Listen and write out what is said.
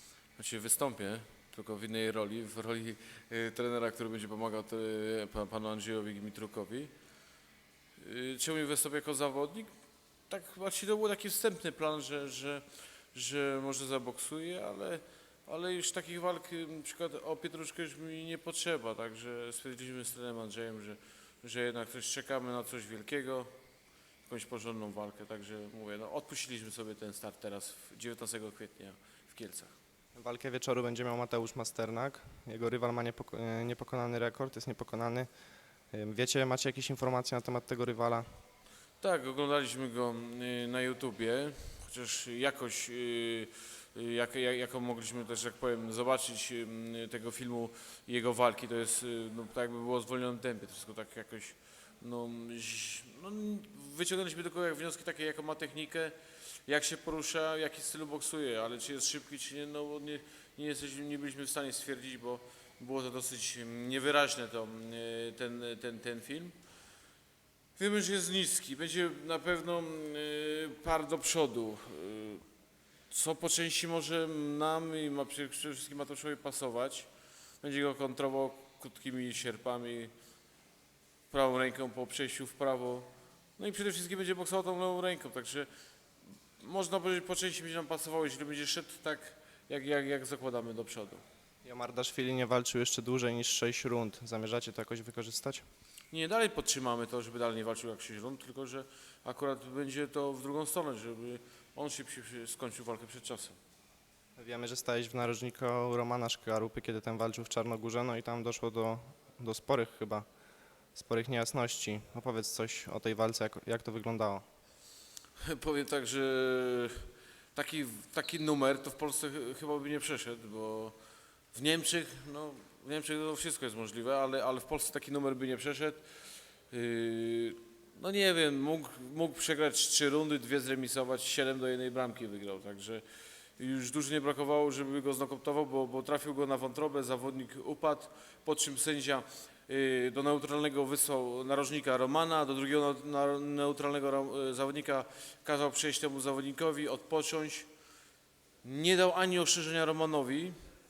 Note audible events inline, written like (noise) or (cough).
Znaczy wystąpię, tylko w innej roli, w roli y, trenera, który będzie pomagał y, pa- panu Andrzejowi Gmitrukowi. Y, czemu nie wystąpię jako zawodnik? Tak właśnie to był taki wstępny plan, że, że, że może zaboksuję, ale, ale już takich walk, y, na przykład o Pietruszkę już mi nie potrzeba, także stwierdziliśmy z trenerem Andrzejem, że, że jednak też czekamy na coś wielkiego, jakąś porządną walkę, także mówię, no odpuściliśmy sobie ten start teraz w 19 kwietnia w Kielcach. Walkę wieczoru będzie miał Mateusz Masternak. Jego rywal ma niepoko- e, niepokonany rekord, jest niepokonany. Ym, Wiecie, macie jakieś informacje na temat tego rywala? Tak, oglądaliśmy go y, na YouTubie, chociaż jakoś, jak, jak, jaką mogliśmy też, jak powiem, zobaczyć tego filmu i jego walki, to jest, no, tak jakby było w zwolnionym tempie, to wszystko tak jakoś, no, no wyciągnęliśmy tylko jak wnioski takie, jaką ma technikę, jak się porusza, w jaki stylu boksuje, ale czy jest szybki, czy nie, no nie, nie, jesteśmy, nie byliśmy w stanie stwierdzić, bo było to dosyć niewyraźne to, y, ten, ten, ten film. Wiemy, że jest niski, będzie na pewno y, par do przodu, y, co po części może nam i ma, przede wszystkim Mateuszowi pasować. Będzie go kontrował krótkimi sierpami, prawą ręką po przejściu w prawo. No i przede wszystkim będzie boksował tą lewą ręką, także można powiedzieć po części będzie nam pasowało, jeśli będzie szedł tak, jak, jak, jak zakładamy do przodu. Jamardaszwili nie walczył jeszcze dłużej niż 6 rund. Zamierzacie to jakoś wykorzystać? Nie, dalej podtrzymamy to, żeby dalej nie walczył jak 6 rund, tylko że akurat będzie to w drugą stronę, żeby on przy- skończył walkę przed czasem. Wiemy, że stałeś w narożniku Romana Szklarupy, kiedy ten walczył w Czarnogórze, no i tam doszło do, do sporych chyba, sporych niejasności. Opowiedz coś o tej walce, jak, jak to wyglądało. (laughs) Powiem tak, że taki, taki numer to w Polsce ch- chyba by nie przeszedł, bo w Niemczech, no w Niemczech to wszystko jest możliwe, ale, ale w Polsce taki numer by nie przeszedł. Yy, no nie wiem, mógł, mógł przegrać trzy rundy, dwie zremisować, 7 do jednej bramki wygrał, także już dużo nie brakowało, żeby go znokautował, bo, bo trafił go na wątrobę, zawodnik upadł, po czym sędzia yy, do neutralnego wysłał narożnika Romana, do drugiego neutralnego ro- zawodnika kazał przejść temu zawodnikowi, odpocząć. Nie dał ani ostrzeżenia Romanowi,